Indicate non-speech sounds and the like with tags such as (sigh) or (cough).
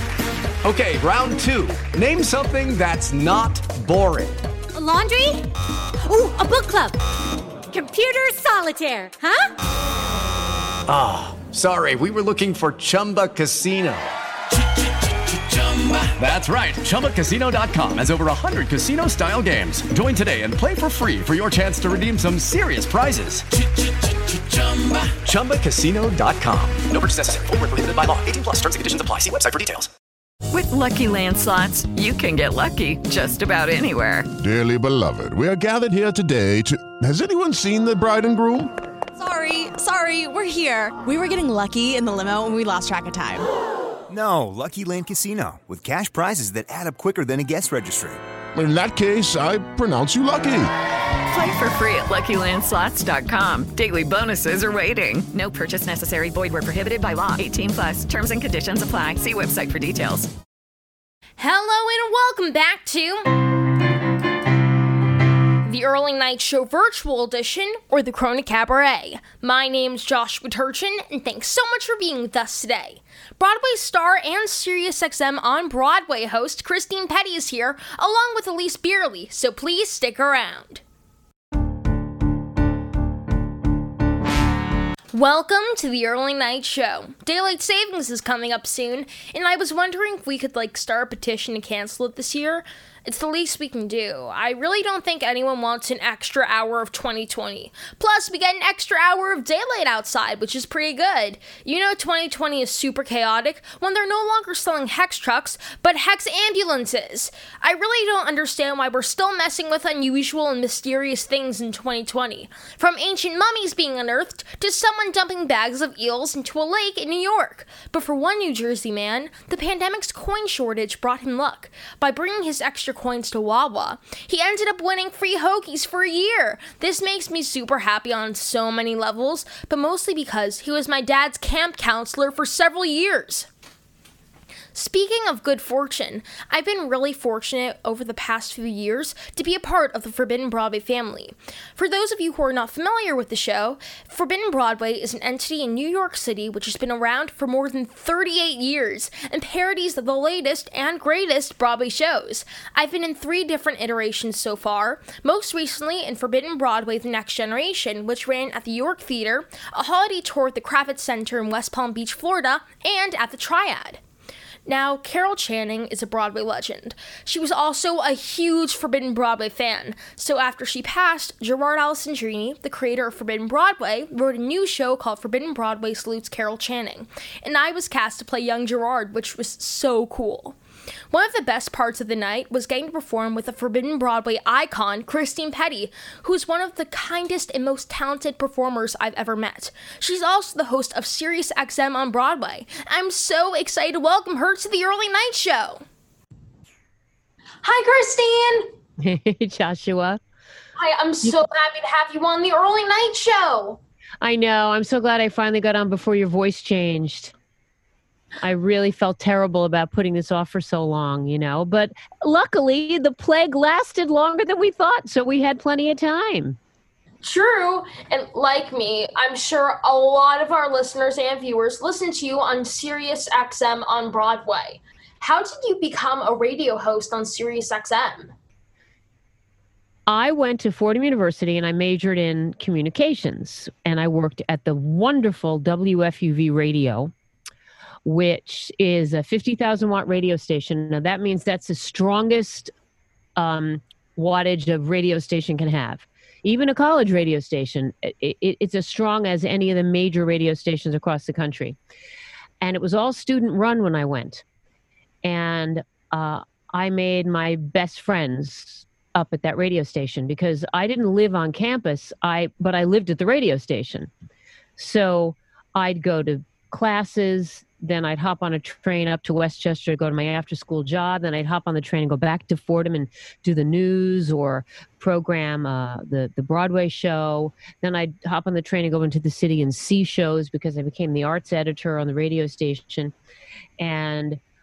Okay, round two. Name something that's not boring. A laundry? Ooh, a book club. Computer solitaire, huh? Ah, oh, sorry, we were looking for Chumba Casino. That's right. ChumbaCasino.com has over 100 casino style games. Join today and play for free for your chance to redeem some serious prizes. ChumbaCasino.com. No purchase necessary. Full prohibited by law. 18 plus terms and conditions apply. See website for details. With lucky landslots, you can get lucky just about anywhere. Dearly beloved, we are gathered here today to. Has anyone seen the bride and groom? Sorry, sorry, we're here. We were getting lucky in the limo and we lost track of time. (gasps) No, Lucky Land Casino, with cash prizes that add up quicker than a guest registry. In that case, I pronounce you lucky. Play for free at LuckyLandSlots.com. Daily bonuses are waiting. No purchase necessary. Void where prohibited by law. 18 plus. Terms and conditions apply. See website for details. Hello and welcome back to the Early Night Show Virtual Edition, or the Corona Cabaret. My name's Josh Turchin, and thanks so much for being with us today. Broadway star and SiriusXM on Broadway host Christine Pedi is here, along with Alyse Bierly, so please stick around. Welcome to the early night show. Daylight savings is coming up soon, and I was wondering if we could like start a petition to cancel it this year. It's the least we can do. I really don't think anyone wants an extra hour of 2020. Plus, we get an extra hour of daylight outside, which is pretty good. You know, 2020 is super chaotic when they're no longer selling hex trucks, but hex ambulances. I really don't understand why we're still messing with unusual and mysterious things in 2020. From ancient mummies being unearthed to someone dumping bags of eels into a lake in New York. But for one New Jersey man, the pandemic's coin shortage brought him luck. By bringing his extra coins to Wawa. He ended up winning free hoagies for a year. This makes me super happy on so many levels, but mostly because he was my dad's camp counselor for several years. Speaking of good fortune, I've been really fortunate over the past few years to be a part of the Forbidden Broadway family. For those of you who are not familiar with the show, Forbidden Broadway is an entity in New York City which has been around for more than 38 years and parodies the latest and greatest Broadway shows. I've been in three different iterations so far, most recently in Forbidden Broadway The Next Generation, which ran at the York Theater, a holiday tour at the Kravis Center in West Palm Beach, Florida, and at the Triad. Now, Carol Channing is a Broadway legend. She was also a huge Forbidden Broadway fan, so after she passed, Gerard Alessandrini, the creator of Forbidden Broadway, wrote a new show called Forbidden Broadway Salutes Carol Channing, and I was cast to play young Gerard, which was so cool. One of the best parts of the night was getting to perform with a Forbidden Broadway icon, Christine Pedi, who is one of the kindest and most talented performers I've ever met. She's also the host of Sirius XM on Broadway. I'm so excited to welcome her to the early night show. Hi, Christine. (laughs) Hey, Joshua. Hi, I'm so happy to have you on the early night show. I know. I'm so glad I finally got on before your voice changed. I really felt terrible about putting this off for so long, you know. But luckily, the plague lasted longer than we thought, so we had plenty of time. True. And like me, I'm sure a lot of our listeners and viewers listen to you on Sirius XM on Broadway. How did you become a radio host on Sirius XM? I went to Fordham University and I majored in communications and I worked at the wonderful WFUV radio which is a 50,000 watt radio station. Now, that means that's the strongest um, wattage a radio station can have. Even a college radio station, it, it, it's as strong as any of the major radio stations across the country. And it was all student run when I went. And uh, I made my best friends up at that radio station because I didn't live on campus, I but I lived at the radio station. So I'd go to classes then I'd hop on a train up to Westchester to go to my after school job. Then I'd hop on the train and go back to Fordham and do the news or program uh, the, the Broadway show. Then I'd hop on the train and go into the city and see shows because I became the arts editor on the radio station. And